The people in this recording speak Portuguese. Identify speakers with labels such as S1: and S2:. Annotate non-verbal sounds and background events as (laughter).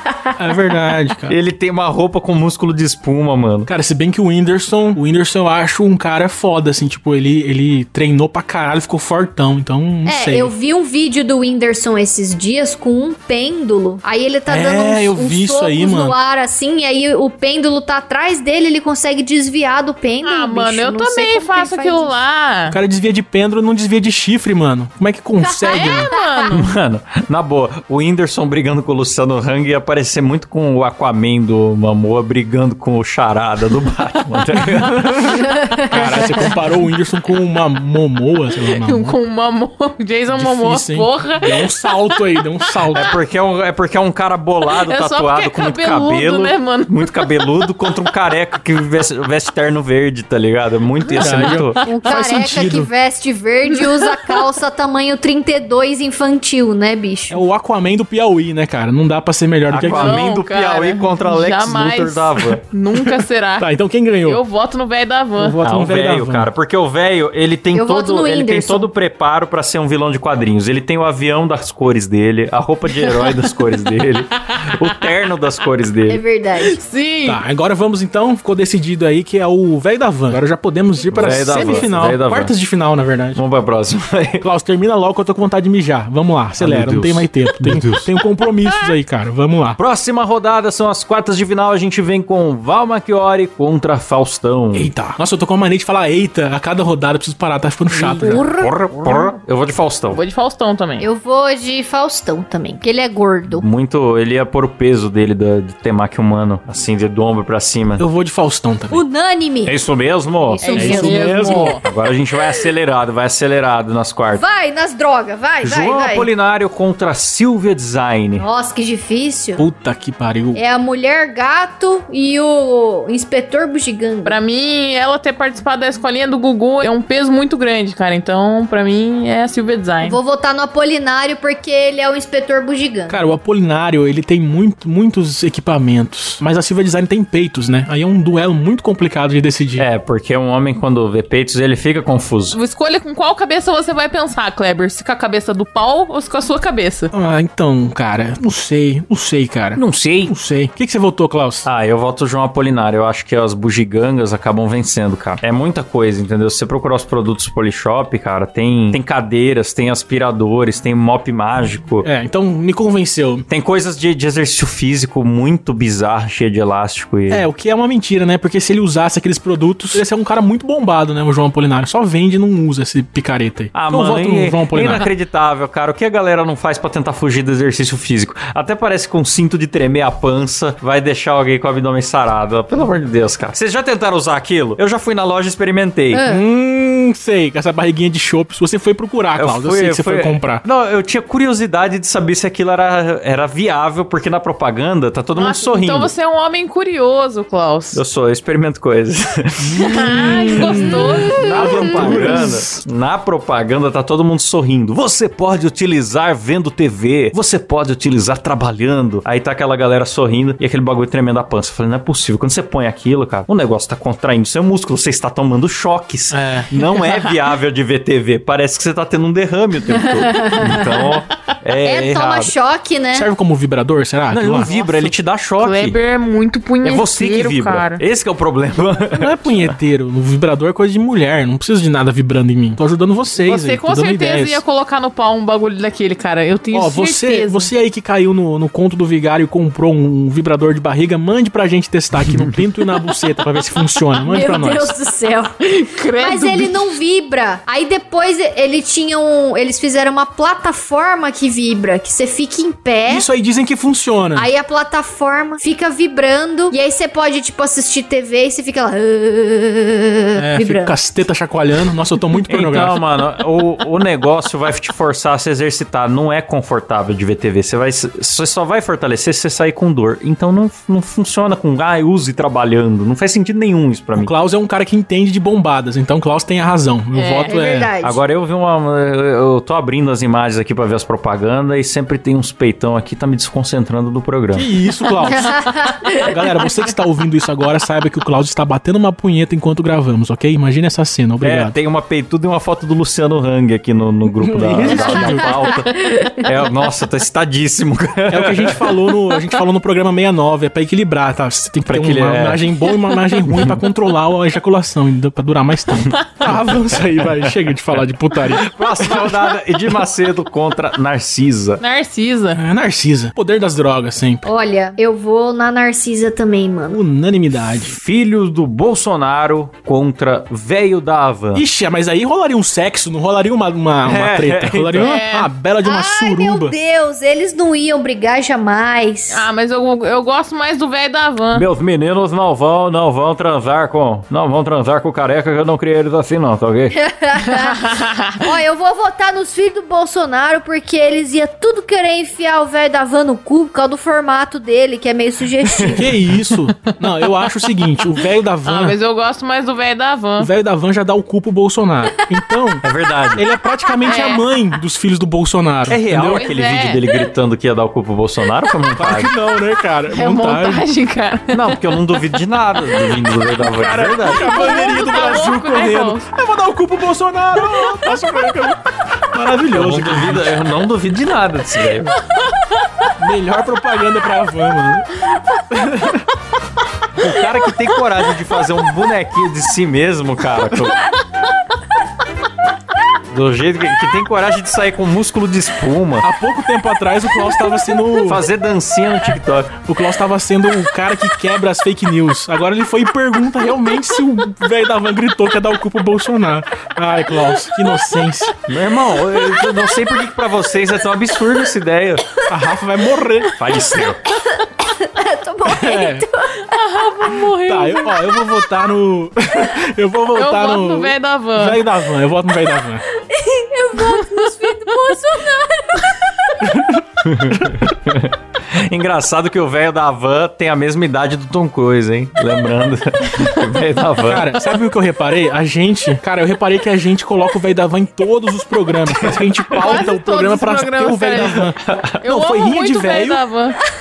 S1: É verdade, cara.
S2: Ele tem uma roupa com músculo de espuma, mano. (laughs)
S1: Cara, se bem que o Whindersson, o Whindersson eu acho um cara foda, assim, tipo, ele, ele treinou pra caralho, ficou fortão, então não
S3: É,
S1: sei.
S3: eu vi um vídeo do Whindersson esses dias com um pêndulo. Aí ele tá
S1: É,
S3: dando uns,
S1: eu
S3: uns
S1: vi isso
S3: socos
S1: aí, mano.
S3: no ar, assim, e aí o pêndulo tá atrás dele, ele consegue desviar do pêndulo.
S4: Ah,
S3: bicho.
S4: mano, eu
S3: Não sei
S4: também
S3: como que
S4: faço
S3: ele faz
S4: aquilo
S3: isso.
S4: lá.
S1: O cara desvia de pêndulo, não desvia de chifre, mano. Como é que consegue, mano?
S4: (laughs) É, mano.
S2: Mano, na boa, o Whindersson brigando com o Luciano Hang ia parecer muito com o Aquaman do Mamoa brigando com o Charada do Batman, tá ligado?
S1: Caralho, você comparou o Whindersson com uma Momoa, sei lá, (laughs) uma
S4: Com o Momo, Jason Momoa,
S1: Difícil, hein?
S4: porra.
S1: Deu um salto aí, deu um salto.
S2: É porque é um, é porque é um cara bolado,
S4: É só
S2: tatuado,
S4: porque
S2: com
S4: é
S2: muito
S4: cabeludo,
S2: cabelo.
S4: né, mano?
S2: Muito cabeludo contra um careca que veste, veste terno verde, tá ligado? É muito ia ser
S1: Verdade,
S2: muito.
S3: Um
S1: Faz
S3: careca
S1: sentido.
S3: que veste verde e
S1: (laughs)
S3: usa calça tamanho 32 infantil, né, bicho?
S1: É o Aquaman do Piauí, né, cara? Não dá pra ser melhor do que aquilo.
S2: Aquaman do Piauí contra Lex
S4: jamais.
S2: Luthor da Havan.
S4: Nunca será.
S1: Tá, então quem ganhou?
S4: Eu voto no velho da van.
S1: Eu voto
S2: Ah,
S1: no
S2: o
S1: um velho da
S2: velho,
S1: van.
S2: cara. Porque o velho, ele tem
S3: Eu voto
S2: todo
S3: no
S2: ele tem
S3: Whindersson.
S2: todo o preparo pra ser um vilão de quadrinhos. Ele tem o avião das cores dele, a roupa de herói das cores dele, o terno das cores
S3: É
S2: dele.
S3: verdade.
S4: Sim.
S1: Tá, agora vamos então, ficou decidido aí que é o velho da van. Agora já podemos ir para a
S2: Velho da van,
S1: semifinal,
S2: velho da van.
S1: quartas de final, na verdade.
S2: Vamos pra próxima. (laughs)
S1: Klaus, termina logo que eu tô com vontade de mijar. Vamos lá, acelera,
S2: Ah, meu
S1: não tem
S2: Deus.
S1: mais tempo. Tem, tenho compromissos aí, cara. Vamos lá.
S2: Próxima rodada são as quartas de final. A gente vem com Val Machiori contra Faustão.
S1: Eita. Nossa, eu tô com a mania de falar eita a cada rodada, eu preciso parar, tá ficando chato já.
S3: Urra.
S2: Porra, porra. Eu vou de Faustão.
S4: Vou de Faustão também.
S3: Eu vou de Faustão também, porque ele é gordo.
S2: Muito, ele ia pôr o peso dele do, do temaki humano, assim, de do ombro pra cima.
S1: Eu vou de Faustão também.
S3: Unânime.
S2: É isso mesmo?
S3: É isso
S4: mesmo.
S2: Agora a gente vai acelerado, vai acelerado nas quartas.
S3: Vai nas drogas, vai, É, vai,
S2: João
S3: vai.
S2: Apolinário contra Silvia Design.
S3: Nossa, que difícil.
S1: Puta que pariu.
S3: É a mulher gato e o inspetor bugiganga.
S4: Pra mim, ela ter participado da escolinha do Gugu é um peso muito grande, cara. Então, pra mim, é a Silvia Design.
S3: Vou votar no Apolinário porque ele é o inspetor bugiganga.
S1: Cara, o Apolinário, ele tem muito, muitos equipamentos, mas a Silva Design tem peitos, né? Aí é um duelo muito complicado de decidir.
S2: É, porque um homem quando vê peitos, ele fica confuso.
S4: Escolha com qual cabeça você vai pensar, Kleber. Se com a cabeça do pau ou se com a sua cabeça.
S1: Ah, então, cara, não sei, não sei, cara. Não,
S2: sei.
S1: sei. O que, que você votou, Klaus?
S2: Ah, eu voto João Apolinário. Eu acho que as bugigangas acabam vencendo, cara. É muita coisa, entendeu? Se você procurar os produtos Polishop, cara, tem, tem cadeiras, tem aspiradores, tem mop mágico.
S1: É, então me convenceu.
S2: Tem coisas de, de exercício físico muito bizarro, cheia de elástico e...
S1: É, o que é uma mentira, né? Porque se ele usasse aqueles produtos, ele ia ser um cara muito bombado, né? O João Apolinário. Só vende e não usa esse picareta aí.
S2: Ah,
S1: então eu
S2: mano,
S1: voto no
S2: é,
S1: João
S2: é
S1: Apolinário.
S2: inacreditável, cara. O que a galera não faz pra tentar fugir do exercício físico? Até parece que um cinto de tremer a pança vai deixar alguém com o abdômen sarado. Pelo amor de Deus, cara. Vocês já tentaram usar aquilo? Eu já fui na loja e experimentei.
S4: É.
S1: Hum, sei, com essa barriguinha de chopp. Você foi procurar,
S2: Eu
S1: Klaus. Ah, Eu, sei que você foi, comprar.
S2: Não, eu tinha curiosidade de saber se aquilo era, era viável, porque na propaganda tá todo mundo
S4: Nossa,
S2: sorrindo.
S4: Então você é um homem curioso, Klaus.
S2: Eu sou, eu experimento coisas.
S4: Ai, gostoso.
S2: Na propaganda, na propaganda tá todo mundo sorrindo. Você pode utilizar vendo TV, você pode utilizar trabalhando. Aí tá aquela galera sorrindo e aquele bagulho tremendo a pança. Eu falei, não é possível. Quando você põe aquilo, cara, o negócio tá contraindo seu músculo, você está tomando choques.
S1: É.
S2: Não é viável de ver TV. Parece que você tá tendo um derrame o tempo todo. Então, é,
S3: É, toma
S2: errado.
S3: choque, né?
S1: Serve como vibrador, será?
S2: Não, ele
S1: Aquilo
S2: não
S1: lá?
S2: vibra, ele te dá choque.
S4: Kleber é muito
S2: É
S4: punheteiro,
S2: você que vibra.
S4: cara.
S2: Esse que é o problema.
S1: Não é punheteiro. O vibrador é coisa de mulher. Não preciso de nada vibrando em mim. Tô ajudando vocês
S4: Você
S1: aí.
S4: com
S1: tô dando
S4: certeza
S1: ideias.
S4: ia colocar no pau um bagulho daquele, cara. Eu tenho
S1: Ó, você,
S4: certeza.
S1: você aí que caiu no, no conto do vigário e comprou um vibrador de barriga, mande pra gente testar
S2: (laughs)
S1: aqui no pinto e na buceta pra ver se funciona. Mande pra
S3: Meu
S1: nós.
S3: Deus do céu.
S4: Credo,
S3: (laughs) Mas ele
S4: bicho.
S3: não vibra. Aí depois ele tinha um. Eles fizeram uma plataforma que vibra, que você fica em pé.
S1: Isso aí dizem que funciona.
S3: É? Aí a plataforma fica vibrando. E aí você pode, tipo, assistir TV e você fica lá. ah,
S1: é, fica
S3: vibrando.
S1: com as tetas chacoalhando. Nossa, eu tô (laughs) muito
S2: Então,
S1: pornográfico.
S2: mano, o, o negócio vai te forçar a se exercitar. Não é confortável de ver TV. Você, vai, você só vai fortalecer se você sair com dor. Então não, não funciona com, ah, use trabalhando. Não faz sentido nenhum isso pra
S1: o
S2: mim.
S1: Klaus é um cara que entende de bombadas, então o Klaus tem a razão. Meu
S4: É,
S1: voto é.
S3: verdade.
S2: Agora eu vi uma. Eu tô abrindo as imagens aqui pra ver as propagandas e sempre tem uns peitão aqui, tá me desconcentrando do programa.
S1: Que
S3: (laughs)
S1: isso, Klaus? Galera, você que está ouvindo isso agora, saiba que o Klaus está batendo uma punheta enquanto gravamos, ok? Imagina essa cena,
S2: É,
S1: obrigado.
S2: tem uma peituda e uma foto do Luciano Hang aqui no, no grupo da, da, da (laughs) pauta. É, nossa, tá excitadíssimo. (laughs)
S1: É, o que a gente falou no, a gente falou no programa 69, é pra equilibrar, tá? Você tem que
S2: Pra
S1: ter
S2: equilibrar,
S1: uma
S2: é.
S1: imagem boa e uma imagem ruim pra controlar a ejaculação, ainda pra durar mais tempo. Tá, (laughs) avança aí, vai. Chega de falar de putaria.
S2: Próxima rodada, Edir Macedo contra Narcisa.
S4: Narcisa.
S1: É, Narcisa, poder das drogas sempre.
S3: Olha, eu vou na Narcisa também, mano.
S1: Unanimidade.
S2: Filhos do Bolsonaro contra Velho da Havan.
S1: Ixi, mas aí rolaria um sexo, não rolaria uma, uma, uma
S2: Tá. É,
S1: treta. Rolaria uma, uma bela de uma
S3: Ai, meu
S1: suruba.
S3: Deus, eles não iam brigar jamais.
S4: Ah, mas eu, eu gosto mais do velho da van.
S2: Meus meninos não vão, não vão transar com, não vão transar com careca que eu não criei eles assim não, tá ok?
S3: Ó, eu vou votar nos filhos do Bolsonaro porque eles iam tudo querer enfiar o velho da van no cu por causa do formato dele, que é meio
S1: (laughs)
S3: sugestivo.
S1: Que isso? Não, eu acho o seguinte, o velho da van,
S4: Ah, mas eu gosto mais do velho da
S1: o
S4: van.
S1: velho da van já dá o cu pro Bolsonaro. Então,
S2: É verdade.
S1: ele é praticamente
S4: É.
S1: a mãe dos filhos do Bolsonaro.
S2: É real
S4: Pois
S2: aquele
S4: é.
S2: vídeo dele gritando que ia dar o cu pro Bolsonaro ou montagem?
S1: Não, né, cara?
S4: É
S1: (laughs)
S4: montagem, cara.
S2: Não, porque eu não duvido de nada do menino do Rei da Van. É verdade.
S1: A bandeirinha do
S4: Tá
S1: Brasil
S4: louco, né,
S1: correndo.
S4: Klaus?
S1: eu vou dar o cu pro Bolsonaro. Nossa, cara, que eu-
S2: Eu não
S1: Maravilhoso.
S2: duvido, eu não duvido de nada disso daí.
S1: Melhor propaganda pra van, mano.
S2: O cara que tem coragem de fazer um bonequinho de si mesmo, cara. com- Do jeito que, que tem coragem de sair com músculo de espuma.
S1: Há pouco tempo atrás, o Klaus tava assim sendo...
S2: Fazer dancinha no TikTok.
S1: O Klaus tava sendo o cara que quebra as fake news. Agora ele foi e pergunta realmente se o velho da van gritou que ia dar o cu pro Bolsonaro. Ai, Klaus, que inocência.
S2: Meu irmão, eu eu não sei por que que pra vocês é tão absurda essa ideia.
S1: A Rafa vai morrer.
S2: Faleceu.
S3: Tô morrendo.
S1: É. Tá, eu, ó, eu vou votar no. (laughs) eu vou
S4: Eu
S1: votar
S4: voto
S1: no.
S4: no velho da van.
S1: Velho da van, eu voto no velho da van.
S2: Engraçado que o velho da van tem a mesma idade do Tom Cruise, hein? Lembrando. o velho da van.
S1: Cara, sabe o que eu reparei? A gente. Cara, eu reparei que a gente coloca o velho da van em todos os programas. Parece que a gente pauta
S4: Quase
S1: o programa
S4: todos os
S1: pra ter
S4: programas,
S1: o velho da
S4: sério.
S1: van. (laughs)
S4: Eu
S1: Não, foi
S4: amo
S1: rinha de
S4: muito o velho
S1: velho. (laughs)
S4: da van.